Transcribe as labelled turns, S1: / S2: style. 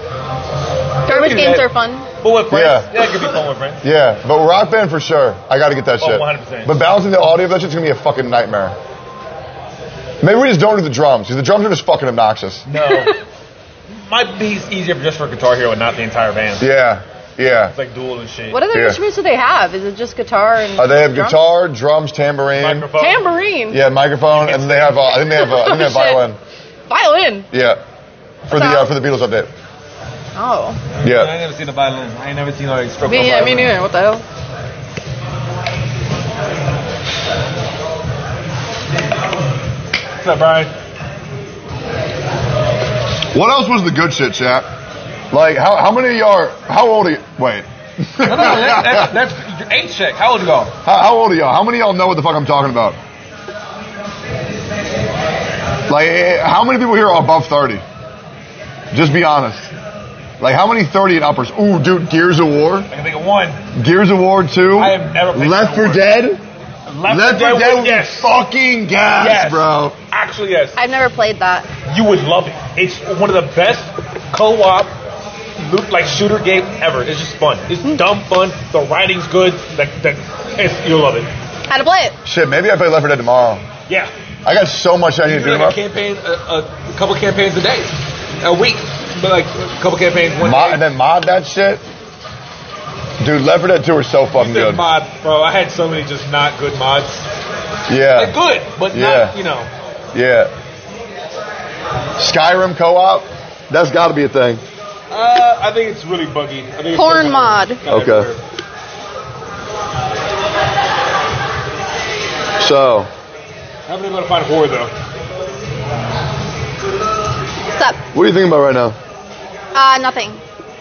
S1: Garbage games
S2: that.
S1: are fun.
S2: But with friends.
S3: Yeah.
S2: Yeah. it could be fun with friends.
S3: Yeah, but Rock Band for sure. I got to get that
S2: Oh,
S3: shit.
S2: 100%.
S3: But balancing the audio of that shit's gonna be a fucking nightmare. Maybe we just don't do the drums because the drums are just fucking obnoxious.
S2: No. Might be easier just for Guitar Hero and not the entire band.
S3: Yeah, yeah.
S2: It's like dual and shit.
S1: What other
S3: Yeah.
S1: instruments do they have? Is it just guitar and?
S3: Uh, they have
S1: drums?
S3: guitar, drums, tambourine.
S2: Microphone.
S1: tambourine,
S3: Yeah, microphone, and then they have. Uh, I think they have. Uh, I think they have
S1: shit.
S3: violin.
S1: violin.
S3: Yeah, for the uh, for the Beatles update.
S1: Oh, Yeah,
S2: I
S3: Yeah.
S2: ain't never seen a violin. I ain't never seen like stroke.
S1: me,
S2: on
S1: yeah, me neither. What the hell?
S2: Up, Brian?
S3: What else was the good shit, chat? Like, how how many of y'all? Are, how old are you? Wait.
S2: No, no, that, that's, that's age check. How old you go?
S3: How, how old are y'all? How many of y'all know what the fuck I'm talking about? Like, eh, how many people here are above 30? Just be honest. Like, how many 30 and uppers? Ooh, dude, Gears of War.
S2: I can think of one.
S3: Gears of War 2.
S2: I have never played
S3: Left
S2: Gears
S3: 4
S2: of War.
S3: Dead.
S2: Left,
S3: Left 4
S2: 4
S3: Dead
S2: Dead,
S3: was
S2: yes.
S3: fucking gas,
S2: Yes.
S3: bro.
S2: Actually, yes.
S1: I've never played that.
S2: You would love it. It's one of the best co-op loot like shooter game ever. It's just fun. It's hmm. dumb fun. The writing's good. Like the, it's, you'll love it.
S1: How to play it?
S3: Shit, maybe I play Left 4 Dead tomorrow.
S2: Yeah.
S3: I got so much I need to do
S2: like a campaign, a, a couple campaigns a day, a week, but like a couple campaigns one
S3: Mod,
S2: day.
S3: and then mod that shit. Dude, Left 4 Dead 2 are so fucking good.
S2: mod, bro. I had so many just not good mods. They're
S3: Yeah.
S2: good, but
S3: Yeah.
S2: not you know.
S3: Yeah. Skyrim co-op. That's got to be a thing.
S2: Uh, I think it's really buggy. I think it's
S1: Porn
S2: so-
S1: mod.
S2: Kinda
S3: Okay. So,
S2: I haven't been able to find a horror though.
S1: What's up?
S3: what are you thinking about right now?
S1: Uh, nothing.